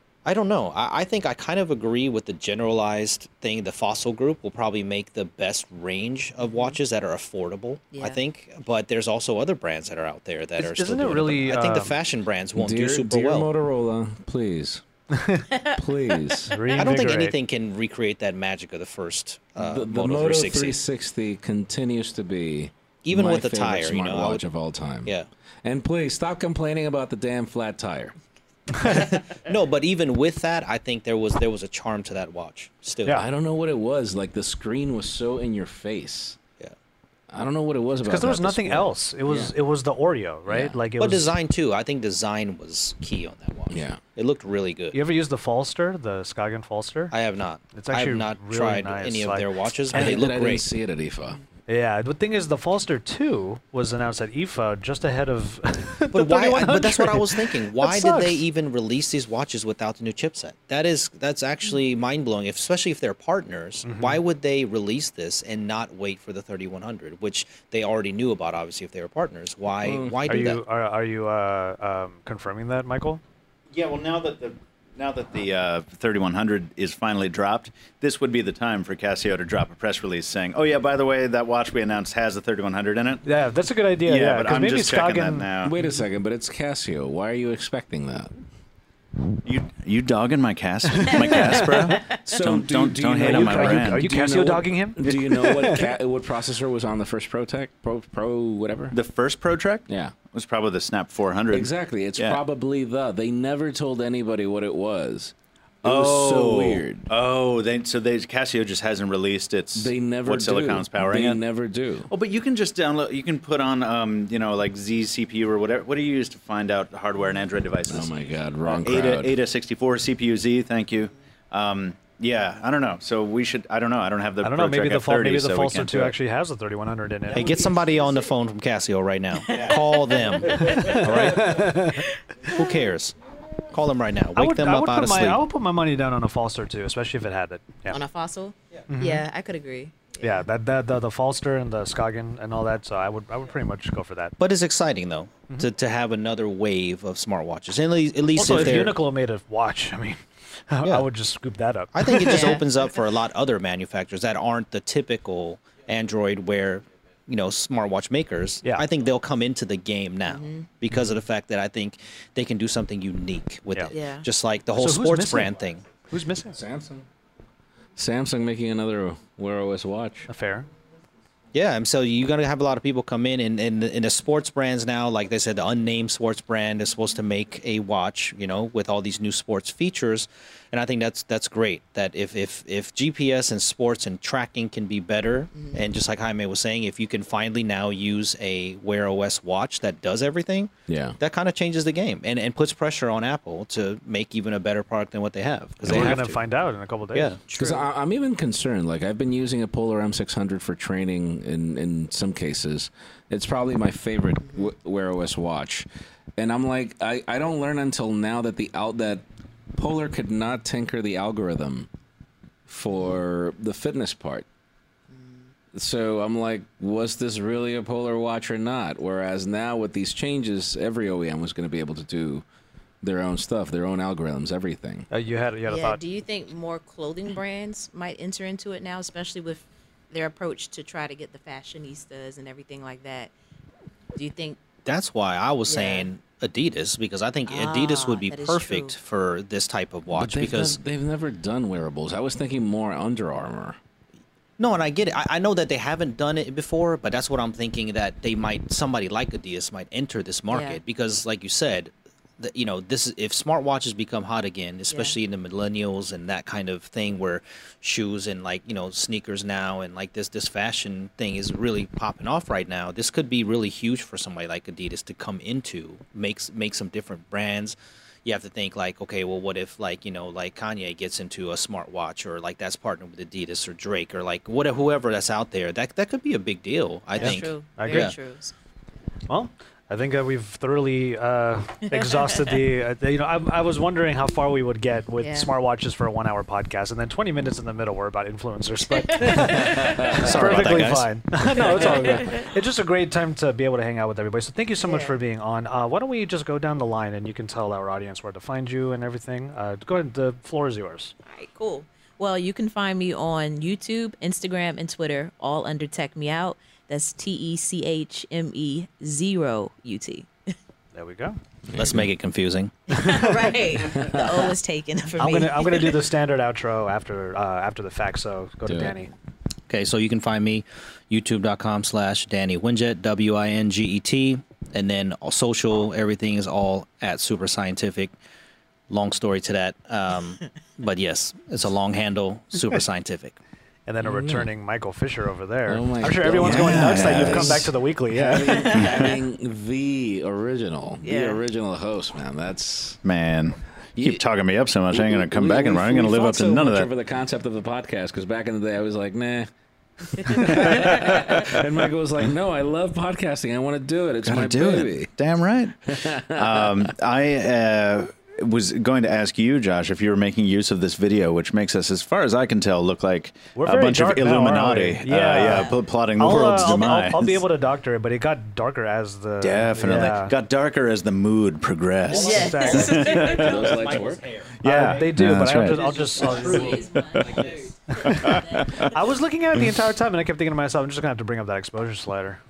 I don't know. I, I think I kind of agree with the generalized thing. The fossil group will probably make the best range of watches that are affordable. Yeah. I think, but there's also other brands that are out there that Is- are. Still isn't it doing but really, I think the um, fashion brands won't dear, do super dear well. Motorola, please, please. I don't think Reinvigorate. anything can recreate that magic of the first uh, the, the Moto, 360. 360 continues to be Even my with the favorite tire, you know, I smartwatch would- of all time. Yeah. And please stop complaining about the damn flat tire. No, but even with that, I think there was there was a charm to that watch. Still. Yeah. I don't know what it was. Like the screen was so in your face. Yeah. I don't know what it was about. Because there was that nothing display. else. It was it was the Oreo, right? Yeah. Like it But was. design too. I think design was key on that watch. Yeah. It looked really good. You ever used the Falster, the Skagen Falster? I have not. It's I actually have not really tried nice, any of like- their watches, I but they hate look that I great. didn't see it at IFA. yeah. The thing is, the Falster Two was announced at IFA just ahead of. But why? I, but that's what I was thinking. Why did sucks. they even release these watches without the new chipset? That is, that's Mm-hmm. actually mind blowing. Especially if they're partners, Mm-hmm. why would they release this and not wait for the 3100, which they already knew about? Obviously, if they were partners, why? Mm. Why Are do you that? are, are you uh, um, confirming that, Michael? Yeah, well, now that the now that the uh, 3100 is finally dropped, this would be the time for Casio to drop a press release saying, "Oh yeah, by the way, that watch we announced has a 3100 in it." Yeah, that's a good idea. Yeah, but 'cause I'm maybe just checking that Skagen- now. Wait a second, but it's Casio. Why are you expecting that? You you dogging my Casio, my Casper? So Don't- don't- don't hate Are on you, my are you- brand. are you Do you know Casio what- dogging him? Do you know what ca- what processor was on the first Pro Tech Pro Pro whatever? the first Pro Trek? yeah. was probably the Snap 400. Exactly. It's Yeah. probably the. They never told anybody what it was. It was so weird. Oh, they so they Casio just hasn't released its They never what do. silicon's powering They it. never do. Oh, but you can just download. You can put on, um, you know, like Z CPU or whatever. What do you use to find out Oh hardware and Android devices? Oh my God, wrong crowd. Ada Ada 64 CPU Z. Thank you. Um, Yeah, I don't know. So we should. I don't know. I don't have the. I don't know. Maybe the, fall, fall. maybe the so we Falster can't 2 do it. actually has a 3100 in it. Hey, get somebody on the phone from Casio right now. Call them. All right. Who cares? Call them right now. Wake I would, them I up would out put of my, sleep. I would put my money down on a Falster 2, especially if it had it. Yeah. Mm-hmm. on a fossil. Yeah, yeah I could agree. yeah, that, that the, the Falster and the Scoggin and all that. So I would I would pretty much go for that. But it's exciting though to, to have another wave of smartwatches. At least, at least Mm-hmm. Also, if if they're- Uniqlo made a watch, I mean, I, Yeah. would just scoop that up. I think it just Yeah. opens up for a lot other manufacturers that aren't the typical Android where you know smartwatch makers. Yeah. I think they'll come into the game now because of the fact that I think they can do something unique with Yeah. it. Yeah. Just like the whole So who's sports missing? brand thing. Who's missing? Samsung. Samsung making another Wear OS watch. A fair. Yeah, and so you're gonna have a lot of people come in, and and the, and the sports brands now, like they said, the unnamed sports brand is supposed to make a watch, you know, with all these new sports features, and I think that's that's great. That if if if GPS and sports and tracking can be better, and just like Jaime was saying, if you can finally now use a Wear OS watch that does everything, Yeah. that kind of changes the game and and puts pressure on Apple to make even a better product than what they have because We're they have going to to. find out in a couple days. yeah, Because I'm even concerned. Like I've been using a Polar M600 for training. In in some cases, it's probably my favorite w- Wear OS watch, and I'm like, I, I don't learn until now that the out that Polar could not tinker the algorithm for the fitness part. So I'm like, was this really a Polar watch or not? Whereas now with these changes, every E OEM was going to be able to do their own stuff, their own algorithms, everything. Uh, you had, you had a Yeah. thought. Do you think more clothing brands might enter into it now, especially with their approach to try to get the fashionistas and everything like that? Do you think? That's why I was Yeah. saying Adidas because I think Adidas would Ah, be that is perfect true. for this type of watch But they've because nev- they've never done wearables. I was thinking more Under Armour. no, and I get it. I, I know that they haven't done it before, but that's what I'm thinking that they might somebody like Adidas might enter this market because, like you said, the, you know this is if smartwatches become hot again, especially in the millennials and that kind of thing where shoes and like you know sneakers now and like this this fashion thing is really popping off right now. This could be really huge for somebody like Adidas to come into makes make some different brands. you have to think like, okay, well, what if like you know like Kanye gets into a smartwatch or like that's partnered with Adidas or Drake or like whatever whoever that's out there that that could be a big deal. I That's think. true. I Very agree. true. Well, I think that we've thoroughly uh, exhausted the. Uh, the- you know, I, I was wondering how far we would get with Yeah. smartwatches for a one-hour podcast, and then 20 minutes in the middle were about influencers, but it's Sorry about that, perfectly guys. fine. no, it's all good. It's just a great time to be able to hang out with everybody. So thank you so much Yeah. for being on. Uh, why don't we just go down the line, and you can tell our audience where to find you and everything. Uh, go ahead. The floor is yours. All right, cool. Well, you can find me on YouTube, Instagram, and Twitter, all under Tech Me Out. That's T E C H M E zero U T. There we go. Let's make it confusing. Right. the O is taken for I'm me. gonna I'm gonna do the standard outro after uh, after the fact. So go Do to it. Danny. Okay, so you can find me youtube.com slash Danny Winget, W I N G E T. And then all social, everything is all at Super Scientific. Long story to that. Um, but yes, it's a long handle, Super Scientific. And then a returning Michael Fisher over there. Oh my I'm sure everyone's going nuts that you've come goodness. back to the weekly. Yeah. Having the original, Yeah. the original host, man. That's Man, you You- keep talking me up so much. I ain't We- gonna come we- back and we- run. I'm gonna we live fought up to so none of much that. Over the concept of the podcast, because back in the day, I was like, nah. and Michael was like, "No, I love podcasting. I want to do it. It's my baby." Damn right. um, I uh, was going to ask you, Josh, if you were making use of this video, which makes us, as far as I can tell, look like We're a very bunch of dark now, aren't Illuminati. we? Uh, Yeah. yeah, pl- plotting the I'll, uh, world's I'll, demise. I'll, I'll be able to doctor it, but it got darker as the Definitely Yeah. got darker as the mood progressed. Yeah. Exactly. Those lights work. Uh, they do, No, but that's I'll right. just, I'll just. I'll- I was looking Mm-hmm. at it the entire time, and I kept thinking to myself, I'm just gonna have to bring up that exposure slider.